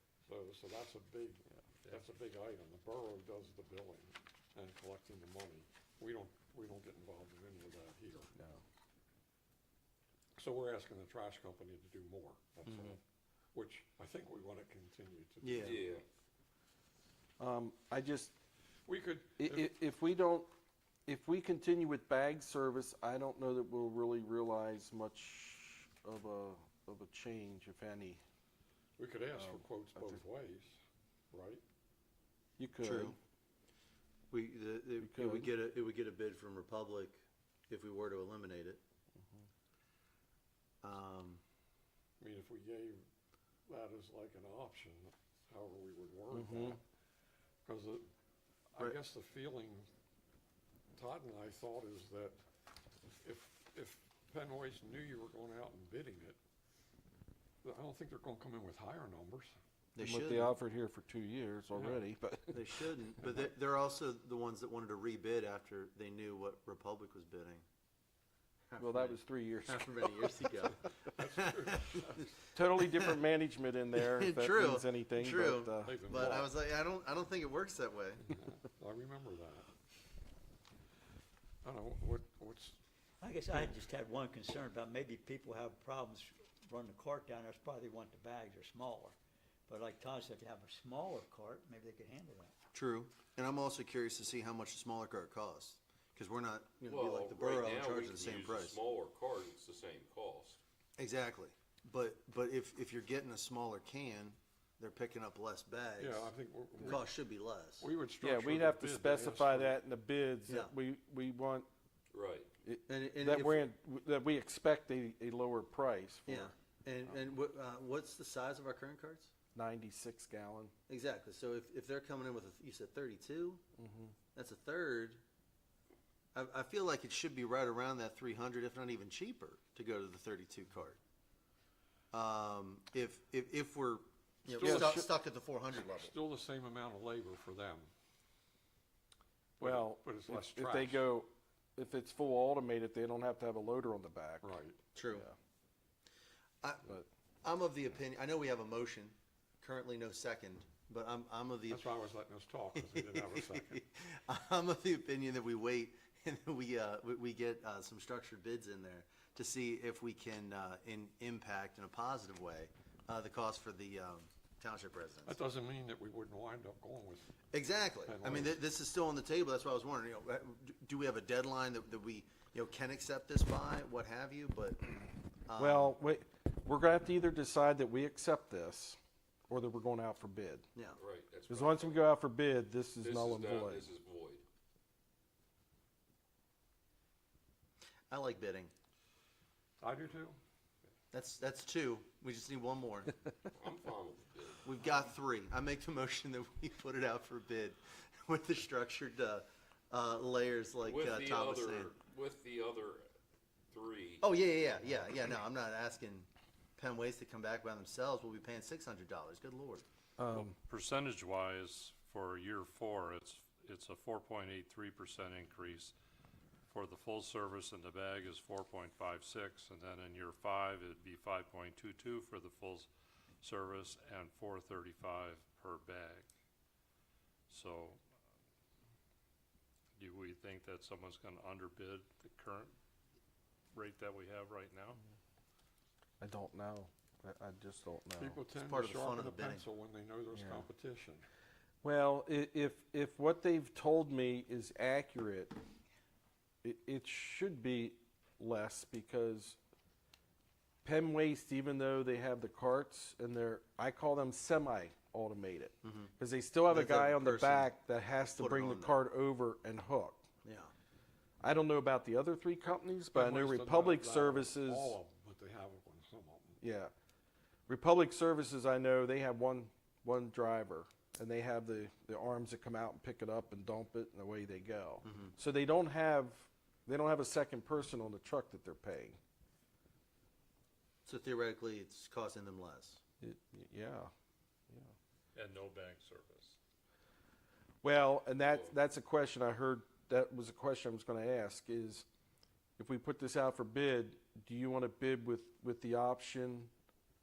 So, so that's a big, that's a big item. The borough does the billing and collecting the money. We don't, we don't get involved in any of that here. No. So we're asking the trash company to do more, that's all, which I think we want to continue to do. Mm-hmm. Yeah. Um, I just, We could, i- if- i- if we don't, if we continue with bag service, I don't know that we'll really realize much of a, of a change, if any. we could ask for Um, quotes I both ways, right? You could, True. We, the, the- We it would could. get a, it would get a bid from Republic if we were to eliminate it. Um, I mean, if we gave that as like an option, however we would word Mhm. that. Because I Mm-hmm. Right. guess the feeling Todd and I thought is that if, if Penn Waste knew you were going out and bidding it, I don't think they're gonna come in with higher numbers. They and what they shouldn't. offered here for two years already, but, They shouldn't, but they're, they're also the ones that wanted to rebid after they knew what Republic was bidding. well, that was three years. How many years ago? Totally different management in there, if that True, means anything, true. but, uh, They've been But I bought. was like, I don't, I don't think it works that way. I remember that. I don't know, what, what's, I guess I just had one concern about maybe people have problems running the cart down, that's probably want the bags are smaller. But like Todd said, if you have a smaller cart, maybe they could handle that. True. And I'm also curious to see how much the smaller car costs, because we're not gonna be Well, like the borough right and now, we charge can the use same a price. smaller card, it's the same cost. Exactly. But, but if, if you're getting a smaller can, they're picking up less bags. yeah, I think we're- The cost should be less. we, we would yeah, structure. we'd the have to bid ask specify for- that in the bids, that Yeah. we, we want, Right. And, and that if- we're, in that we expect a, a lower price Yeah, for and, and what, uh, what's the size of our current carts? ninety-six gallon. Exactly, so if, if they're coming in with, a you said thirty-two? Mm-hmm. That's a third. I, I feel like it should be right around that three hundred, if not even cheaper, to go to the thirty-two cart. Um, if, if, if we're, you know, Still stuck, should- stuck at the four hundred level. Still the same amount of labor for them. But it- Well, But it's if- less trash. if they go, if it's full automated, they don't have to have a loader on the back. Right. True. Yeah. I, But I'm of the opinion, I know we have a motion, currently no second, but I'm, I'm of the That's why I was letting us talk, because we didn't have a second. I'm of the opinion that we wait and that we, uh, we, we get, uh, some structured bids in there to see if we can, uh, in, impact in a positive way, uh, the cost for the, um, township That residents. doesn't mean that we wouldn't wind up going with, Exactly. I mean, th- this is still on the table. That's why I was wondering, you know, uh, do- do we have a deadline that, that we, you know, can accept this by, what have you, but, um, Well, we, we're gonna have to either decide that we accept this, or that we're going out for bid. yeah. Right, that's Because right. once we go out for bid, this is This null and down- void. This is void. I like bidding. I do too. That's, that's two. We just need one more. I'm fine with the bid. We've got three. I make the motion that we put it out for bid with the structured uh, uh, layers like With uh, the Tom was other- saying. With the other three, Oh yeah, yeah, yeah, yeah, yeah. No, I'm not asking Penn Waste to come back by themselves. We'll be paying six hundred dollars. Good lord. Percentage wise, for year four, it's, it's a four point eight three percent increase. For the full service and the bag is four point five six, and then in year five, it'd be five point two two for the full s- service and four thirty-five per bag. So, do we think that someone's gonna underbid the current rate that we have right now? I don't know. I, I just don't know. People tend part to of the fun sharpen of the the bidding. pencil when they know there's Yeah. competition. Well, i- if, if what they've told me is accurate, it, it should be less because Penn Waste, even though they have the carts and they're, I call them semi-automated. Because they still have a They have guy on the person back that has to put it bring the on there. cart over and hook. Yeah. I don't know about the other three companies, but I Waste know doesn't have Republic that on Services. All of them, but they have it on some of them. Yeah. Republic Services, I know, they have one, one driver, and they have the, the arms that come out and pick it up and dump it, and away they go. So they don't have, they don't have a second person on the truck that they're paying. So theoretically, it's costing them less. It, yeah. Oh. And no bag service. Well, and that, that's a question I heard, that was a question I was gonna ask, is if we put this out for bid, do you wanna bid with, with the option